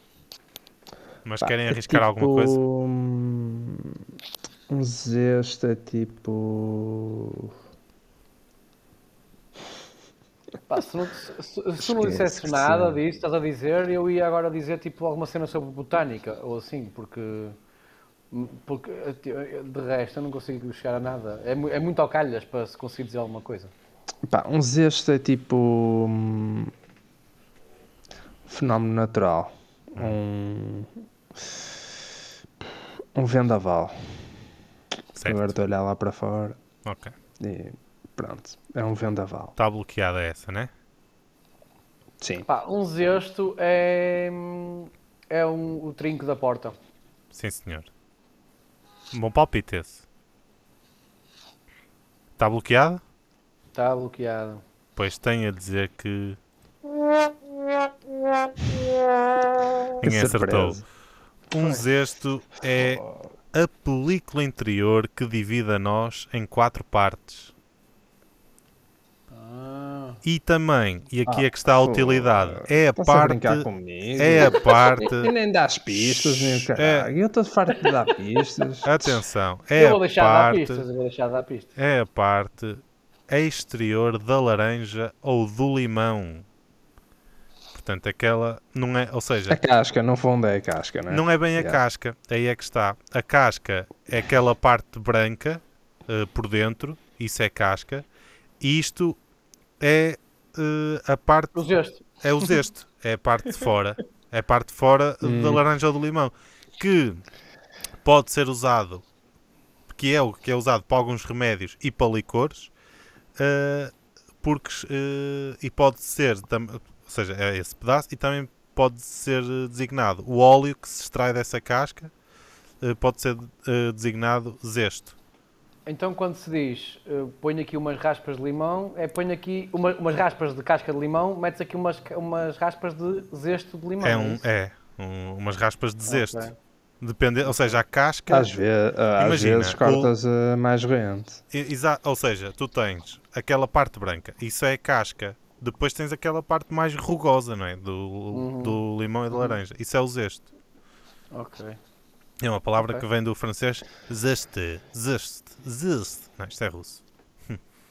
Mas pá, querem é arriscar alguma tipo, coisa? Um, um zesto é tipo. Pá, se não, se, se- se tu não Esquece, dissesse nada sim. disto, estás a dizer, eu ia agora dizer tipo alguma cena sobre botânica ou assim, porque. Porque eh, de resto eu não consigo chegar a nada. É, mu- é muito ao calhas para se conseguir dizer alguma coisa. Pá, um zesto é tipo. Um fenómeno natural. Um. Um vendaval. Agora Certo. estou a olhar lá para fora Ok. e pronto. É um vendaval. Está bloqueada essa, né? Sim. Pá, um zesto é. hum, É um, o trinco da porta. Sim, senhor. Um bom palpite esse. Está bloqueado? Está bloqueado. Pois tenho a dizer que. Que Ninguém acertou. surpresa. Um zesto é a película interior que divide a nós em quatro partes. Ah, E também, e aqui é que Ah, está a utilidade, é a Estás Tá a parte. brincar comigo? É a E parte. É. nem das pistas, nem o caralho. Eu estou farto de dar pistas. Atenção, é eu a vou deixar parte. dar pistas, eu vou deixar dar pistas. É a parte exterior da laranja ou do limão. Portanto, aquela não é, ou A seja, casca, no fundo é a casca, não é? não é bem a Yeah. casca. Aí é que está. A casca é aquela parte branca eh, por dentro, isso é casca. E isto é eh, a parte O zesto. é o zesto, é a parte de fora, é a parte de fora da laranja ou do limão, que pode ser usado, que é o que é usado para alguns remédios e para licores, eh, porque eh, e pode ser, tam- ou seja, é esse pedaço e também pode ser eh, designado o óleo que se extrai dessa casca eh, pode ser eh, designado zesto. Então, quando se diz eh, ponho aqui umas raspas de limão, é ponho aqui uma- umas raspas de casca de limão, metes aqui umas, ca- umas raspas de zesto de limão. É é um, isso? é um- umas raspas de zesto. Ok. Depende, ou seja, a casca Às, ve- às Imagina, vezes cortas a mais rente. E- exa- ou seja, tu tens aquela parte branca, isso é a casca. Depois tens aquela parte mais rugosa, não é? Do, Uhum. do limão e da laranja. Isso é o zesto. Ok. É uma palavra Ok. que vem do francês zeste, zeste, zeste. Não, isto é russo.